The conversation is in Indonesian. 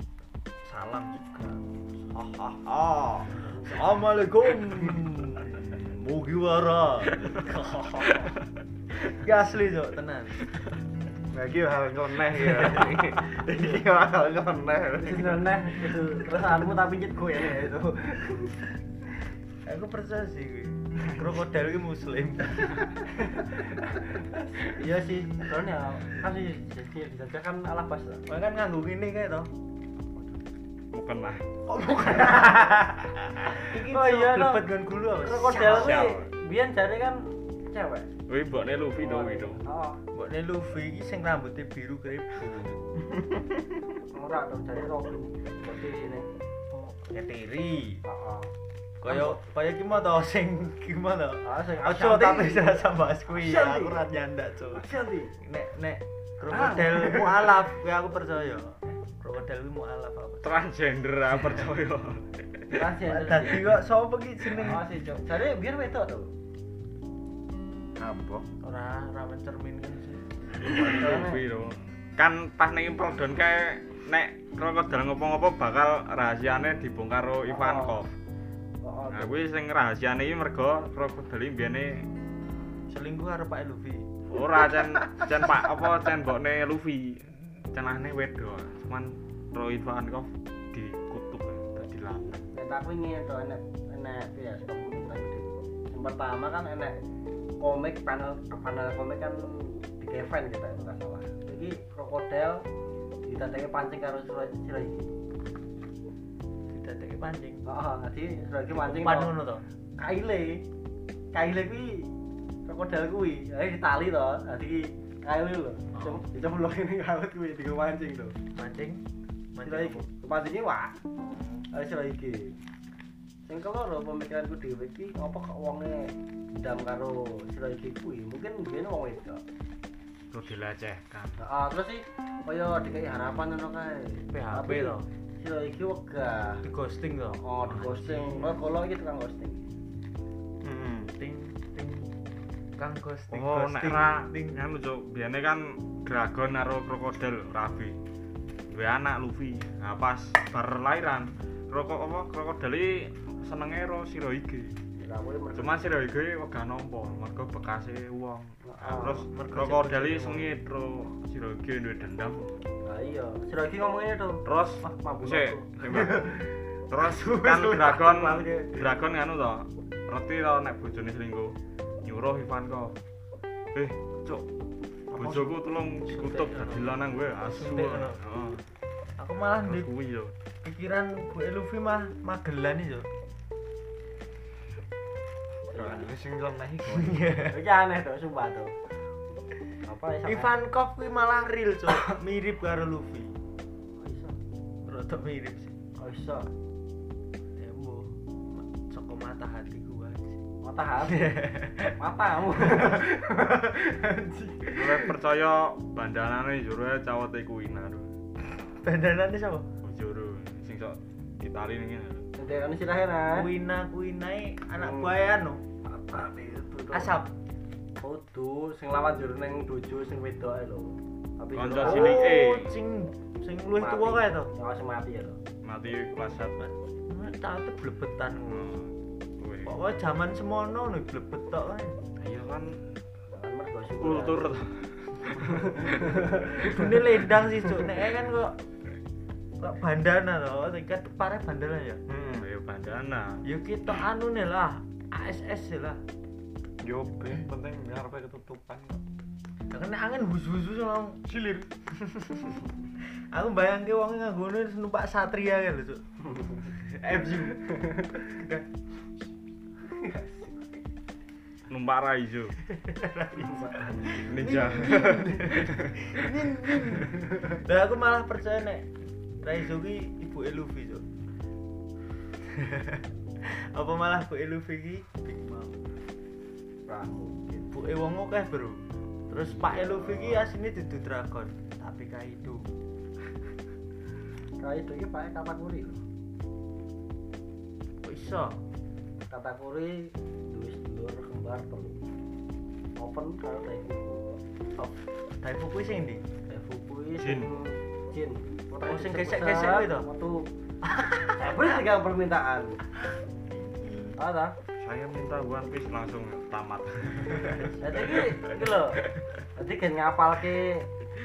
salam juga hahaha assalamualaikum mugiwara Ki asli cok tenan Nah, iki hal nyeleneh ya. Iki hal nyeleneh. Wis nyeleneh itu perasaanmu gitu. tapi nyet gue ya itu. aku percaya sih gue krokodil ki muslim iya sih Soalnya kan sih jadi dijajah kan ala pas. bahkan nganggo ngene kae to Bukan lah. kok bukan iki Oh oh iya, iya no. lebet kan gulu apa Krokodil kuwi Sial. biyen jare kan cewek. Wih, mbokne Luffy to kuwi to. Oh, mbokne Luffy iki sing rambutnya biru keribu ora dong jare Robin. Seperti sini. Ah, ketiri Heeh. kaya kaya ki mau to sing gimana Ah, sing ojo tapi rasa bahas kuwi ya Ashanti. aku ra nyanda cuy Ganti. nek nek krokodil Ah. mualaf kuwi aku percaya krokodil kuwi mualaf apa Transgender ah, percaya. Kasih. tadi kok sapa ki jeneng Oh, sih, Cuk. Jare biyen wedok tuh. Apa? ora ora mencerminkan sih Luffy to. Kan pas ning Improdon kae nek krokodil ngopo-ngopo bakal rahasiane dibongkar karo Ivankov. Oh, Nah, kuwi sing rahasiane iki mergo krokodil iki mbiyene selingkuh karo Pak Luffy ora cen cen Pak apa cen mbokne Luffy. Cenahne wedo, cuman Roy Ivankov dikutuk tadi lama. Nek aku ingin itu enak enak itu ya stop komentar gede. Yang pertama kan enak komik panel panel komik kan di Kevin kita itu nggak salah. Jadi krokodil didatangi pancing karo Shiro- Shirohige. didadekke pancing Heeh, nanti Shirohige oh, mancing umpan no. ngono to Kaile. Kaile kuwi krokodil kuwi, ae ditali to. Dadi Kaile lho. Cuma diceblok ini kalut kuwi digo mancing to. mancing mancing Shirohige. Mancingnya wah. Ae Shirohige. yang keloro pemikiranku dhewe iki apa kok wonge dendam karo sira iki kuwi mungkin biyen wong wedok Terus dilecehkan. nah, ah, terus sih kaya dikai harapan ngono kae PHP Tapi toh. sira iki wegah di ghosting toh oh di ghosting kalau kalau iki tukang ghosting Heeh. Hmm. ting ting kang ghosting Oh, nek ghosting ra ting nganu cuk, biyane kan dragon karo krokodil Rabi. Duwe anak Luffy. Nah, pas bar lairan, rokok apa krokodil iki senenge ro Shirohige. ya kowe mergo Cuma Shirohige wegah nampa mergo bekase wong. Nah, Oh, terus mergo krokodil jenenge wong. iki sengit ro Shirohige duwe dendam. ah iya sira iki ngomongnya tuh Terus Wah, mabuk Sik, aku. sik, Mbak. Terus kan dragon mabuk dia. dragon nganu to. Reti to nek bojone selingkuh. Nyuruh Ivan kok. Eh, cuk. Bojoku tolong dikutuk dadi lanang gue asu. Suntik, no. Heeh. aku malah Terus di kuwi yo. pikiran gue Luffy mah magelan itu Iya. Ini sing lemehi kok. iki aneh tuh sumpah tuh apa iso Ivan Kov kuwi malah real cok mirip karo Luffy Kok Oh, iso rada mirip sih Kok iso embo saka mata hati gua aja mata hati matamu Gue percaya bandanane juru cawete kuwi naru. bandanane sapa Juru sing sok Itali ning ngene. Jendekan sirahe nah. Kuina Kuinae anak Hmm. buaya anu. no asap Kudu sing lawan jero ning dojo sing wedok ae lho. Tapi Kanca jero- cilik. Silike. Oh, sing sing luwih Mati. tuwa kae to Yang langsung mati ya lho. Mati kelas 1. tak blebetan ngono Hmm. Kuwi. pokoknya zaman semono nih blebet tok kan Ayo kan Jangan mergo syukur. kultur to. kudune lendang sih cuk nek kan kok kok bandana to kan tepare bandana ya Hmm, ayo bandana. ya kita anu nih lah ASS sih ya lah Yo ben penting ngarepe ketutupan kok. Lah, kena angin hus-husus langsung Silir. aku bayangke wong nganggo ngono numpak satria ya lho cuk FU Numpak Raizo. Ninja. dan aku malah percaya nek Raizo ki ibu Luffy cuk apa malah bu Luffy ki Big Mom Nah, mungkin. bu wong akeh bro terus Pak Luffy ki asline dudu dragon tapi kaido Kae itu iki pakai katakuri lho. kok iso Katakuri duwe sedulur kembar telu. Open gitu. karo Daifuku. Daifu kuwi sing ndi Daifuku iki Jin. Jin. Oh, sing gesek-gesek kuwi to? Metu. Tapi tiga permintaan. Ada. Saya minta One Piece langsung tamat. Nah, Jadi iki iki lho. Jadi gen ngapalke